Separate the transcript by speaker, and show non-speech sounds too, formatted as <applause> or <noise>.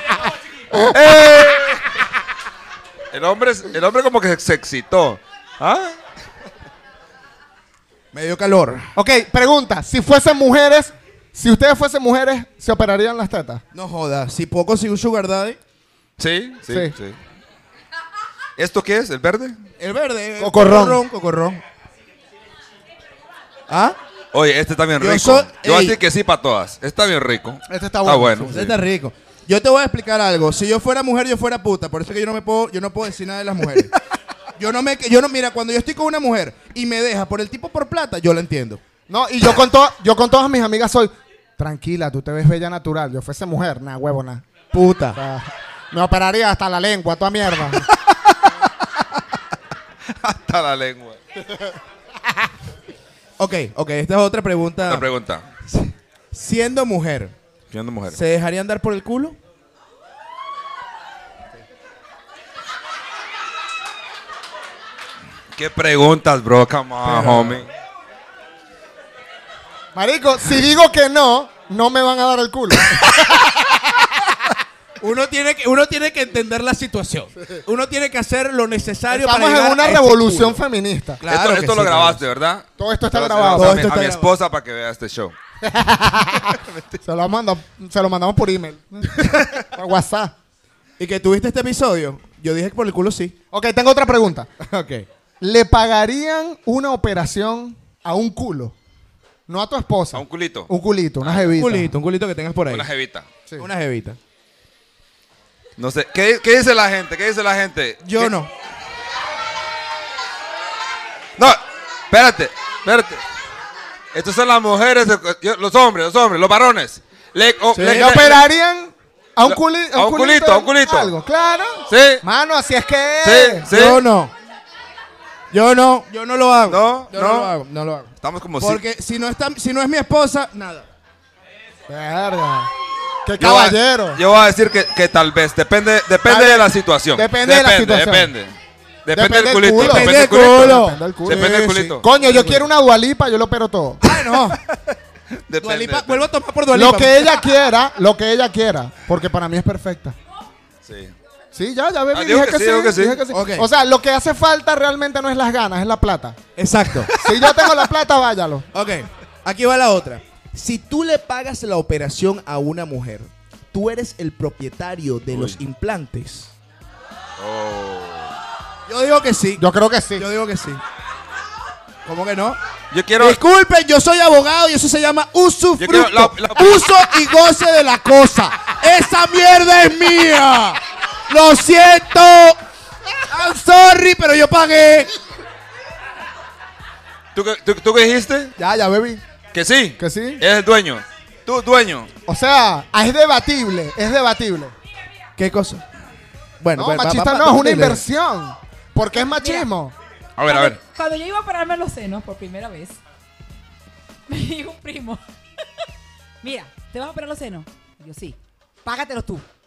Speaker 1: eh! ¡Eh! <laughs> El hombre, es- el hombre como que se excitó. ¿Ah?
Speaker 2: Me dio calor.
Speaker 3: Ok, pregunta. Si fuesen mujeres, si ustedes fuesen mujeres, ¿se operarían las tetas?
Speaker 2: No jodas, si puedo conseguir un sugar daddy.
Speaker 1: Sí, sí,
Speaker 3: Sí.
Speaker 1: sí, ¿Esto qué es? ¿El verde?
Speaker 2: El verde. eh,
Speaker 3: Cocorrón.
Speaker 2: Cocorrón, cocorrón. ¿Ah,
Speaker 1: Oye, este está bien
Speaker 2: Yo
Speaker 1: rico.
Speaker 2: soy-
Speaker 1: Yo voy a
Speaker 2: ey.
Speaker 1: decir que sí para todas. Está bien rico.
Speaker 3: Este está bueno,
Speaker 2: Ese
Speaker 1: sí.
Speaker 2: está rico. Yo te voy a explicar algo. Si yo fuera mujer, yo fuera puta. Por eso es que yo no me puedo, yo no puedo decir nada de las mujeres. Yo no me, yo no, mira, cuando yo estoy con una mujer y me deja por el tipo por plata, yo la entiendo.
Speaker 3: No, y yo con, to- yo con todas mis amigas soy, tranquila, tú te ves bella natural. Yo fuese mujer, nah, huevo, nah. O
Speaker 2: Puta.
Speaker 3: sea, me operaría hasta la lengua, toda mierda.
Speaker 1: Hasta la lengua.
Speaker 2: Ok, ok, esta es otra pregunta.
Speaker 1: Otra pregunta.
Speaker 2: Siendo mujer,
Speaker 1: Siendo mujer.
Speaker 2: ¿se dejaría andar por el culo?
Speaker 1: ¿Qué preguntas, bro? Come on,
Speaker 2: Pero-
Speaker 1: homie.
Speaker 3: Marico, si digo que no, no me van a dar el culo.
Speaker 2: Uno tiene que, uno tiene que entender la situación. Uno tiene que hacer lo necesario
Speaker 3: Estamos
Speaker 2: para
Speaker 3: en
Speaker 2: llegar
Speaker 3: una
Speaker 2: a ese
Speaker 3: revolución
Speaker 2: culo.
Speaker 3: feminista.
Speaker 2: Claro
Speaker 1: esto
Speaker 2: que
Speaker 1: esto
Speaker 2: sí,
Speaker 1: lo
Speaker 2: claro.
Speaker 1: grabaste, ¿verdad?
Speaker 3: Todo esto está
Speaker 1: Lo- se lo
Speaker 3: grabado.
Speaker 1: mandas
Speaker 2: Todo
Speaker 1: a mi-
Speaker 2: esto
Speaker 1: a
Speaker 2: está
Speaker 1: mi
Speaker 2: grabado.
Speaker 1: esposa para que vea este show.
Speaker 3: Se lo, manda- se lo mandamos por email. por WhatsApp.
Speaker 2: Y que tuviste este episodio, yo dije que por el culo
Speaker 3: <laughs>
Speaker 2: sí.
Speaker 3: Ok, tengo otra pregunta.
Speaker 2: ok.
Speaker 3: ¿Le pagarían una operación a un culo? No a tu esposa.
Speaker 1: A un culito.
Speaker 3: Un culito, una
Speaker 2: Un
Speaker 3: jevita.
Speaker 2: culito, un culito que tengas por ahí.
Speaker 1: Una jevita.
Speaker 3: Sí.
Speaker 2: Una jevita.
Speaker 1: No sé. ¿Qué, qué dice la gente? ¿Qué dice la gente?
Speaker 2: Yo
Speaker 1: ¿Qué-
Speaker 2: no.
Speaker 1: No, espérate, espérate. Estas son las mujeres, yo- los hombres, los hombres, los varones. Le, o-
Speaker 2: Sí.
Speaker 1: le-
Speaker 3: ¿Le
Speaker 1: le-
Speaker 3: operarían a un,
Speaker 1: Lo-
Speaker 3: culi-
Speaker 1: a un culito, a un culito.
Speaker 3: Algo, claro.
Speaker 1: Sí,
Speaker 3: Mano, así es que.
Speaker 1: sí, sí.
Speaker 2: Yo no. Yo no, yo no lo hago.
Speaker 1: No,
Speaker 2: yo
Speaker 1: no.
Speaker 2: lo hago, no lo hago.
Speaker 1: Estamos como
Speaker 2: Porque si no está, si no es mi esposa, nada.
Speaker 3: Verga. Qué
Speaker 1: Yo voy a-
Speaker 3: caballero.
Speaker 1: Yo voy a decir que, que tal vez, depende, depende
Speaker 3: Tal-
Speaker 1: de la situación.
Speaker 3: depende de la situación.
Speaker 1: Depende, depende.
Speaker 3: Depende
Speaker 1: Depende
Speaker 3: del
Speaker 1: del culito.
Speaker 3: culo.
Speaker 2: Depende
Speaker 1: Depende
Speaker 2: del
Speaker 1: del culito.
Speaker 2: culo.
Speaker 3: Depende del culo.
Speaker 1: Depende del
Speaker 2: Sí, sí.
Speaker 1: culito.
Speaker 3: Coño, yo quiero una dualipa, yo lo
Speaker 1: <laughs>
Speaker 3: opero todo.
Speaker 2: Ah, no.
Speaker 1: Depende,
Speaker 2: Dua Lipa-
Speaker 1: depende.
Speaker 2: vuelvo a tomar por
Speaker 3: Lo
Speaker 2: Dualipa.
Speaker 3: que ella quiera, lo que ella quiera. Porque para mí es perfecta.
Speaker 1: Sí.
Speaker 3: Sí, ya, ya,
Speaker 1: Ah,
Speaker 3: baby,
Speaker 1: dijo
Speaker 3: dije
Speaker 1: que
Speaker 3: que
Speaker 1: sí,
Speaker 3: sí.
Speaker 1: dijo que sí.
Speaker 3: dije que sí.
Speaker 2: Ok.
Speaker 3: O sea, lo que hace falta realmente no es las ganas, es la plata.
Speaker 2: Exacto.
Speaker 3: Si yo tengo la plata, váyalo.
Speaker 2: Ok, aquí va la otra. Si tú le pagas la operación a una mujer, tú eres el propietario de los implantes. Yo digo que sí.
Speaker 3: Oh. Yo creo que sí.
Speaker 2: Yo digo que sí. ¿Cómo que no?
Speaker 1: Yo quiero.
Speaker 2: Disculpen, yo soy abogado y eso se llama usufructo.
Speaker 1: Yo quiero la- la-
Speaker 2: Uso y goce de la cosa. Esa mierda es mía. Lo siento. I'm sorry, pero yo pagué.
Speaker 1: ¿Tú, qué- tú, tú qué dijiste?
Speaker 3: Ya, ya, baby.
Speaker 1: Que sí.
Speaker 3: Que sí.
Speaker 1: Eres el dueño. Tú, dueño.
Speaker 3: O sea, es debatible, es debatible.
Speaker 2: ¿Qué cosa? Bueno, bueno,
Speaker 3: No,
Speaker 2: pues, va-
Speaker 3: machista
Speaker 2: va-
Speaker 3: no,
Speaker 2: va-
Speaker 3: es una
Speaker 2: dile.
Speaker 3: inversión. Porque es machismo.
Speaker 1: A ver, a ver.
Speaker 4: Cuando yo iba a pararme los senos por primera vez, <laughs> me dijo un primo, <laughs> mira, ¿te vas a operar los senos? Y yo sí, págatelos tú.